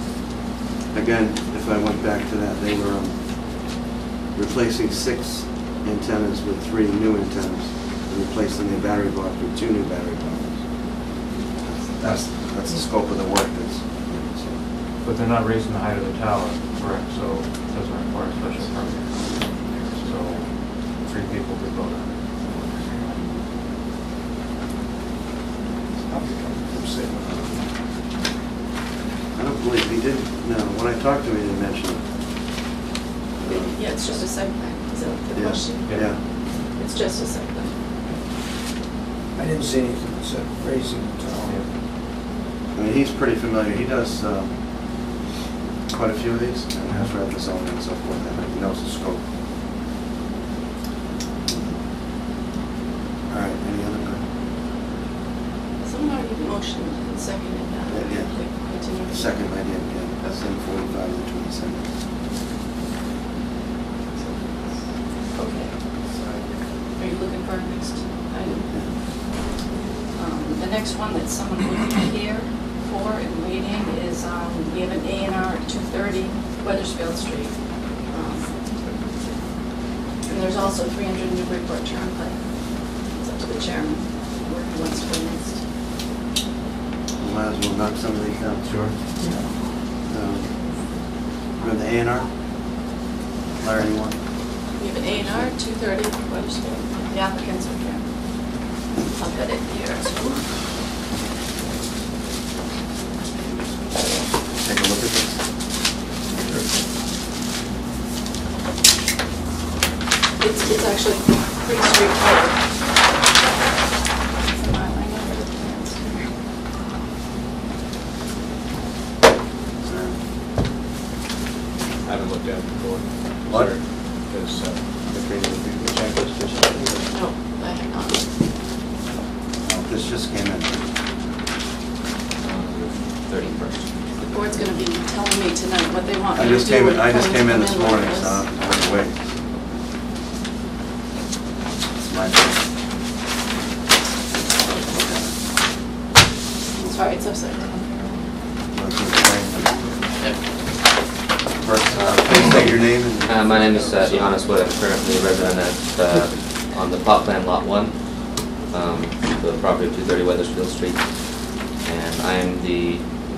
Again, if I went back to that, they were um, replacing six antennas with three new antennas and replacing their battery block with two new battery blocks. That's, that's the scope of the work that's, so, But they're not raising the height of the tower, correct, so it doesn't require a special permit. So three people could vote on it. I don't believe he did, no, when I talked to him, he didn't mention it. Yeah, it's just a site plan, is that the Yeah, question? Yeah, It's just a site plan. I didn't see anything that said raising the tower. Yeah. I mean, he's pretty familiar, he does um, quite a few of these, and has read the zoning and so forth, and he knows the scope. All right, any other, Someone already motioned and seconded that. Yeah, yeah. Like, continue. second idea, yeah, that's in forty-five and twenty-seven. Okay. Are you looking for our next item? Um, The next one that someone will be here for and waiting is, um, we have an A and R at 230 Weathersfield Street. Um, And there's also 300 Newburyport Turnpike. It's up to the chairman where he wants to go next. Might as well knock some of these down. Sure. Um, We have the A and R. Larry, you want? We have an A and R, 230 Weathersfield. The applicants are here. I've got it here. so- Take a look at this. It's, it's actually pretty straightforward. Come on, I know where the plans are. Haven't looked at it before. What? Because, uh, No, I have not. Oh, This just came in. Thirty-first. The board's gonna be telling me tonight what they want me I to do. just came in, I and just when came in to this come morning, like so this. I'm gonna wait. It's my fault. Sorry, it's upside down. Let's just wait. First, uh, please state your name and. Uh, my name is uh, Johannes Wood. I'm currently a resident at, uh, on the plot plan lot one, um, the property of two thirty Weathersfield Street. And I am the,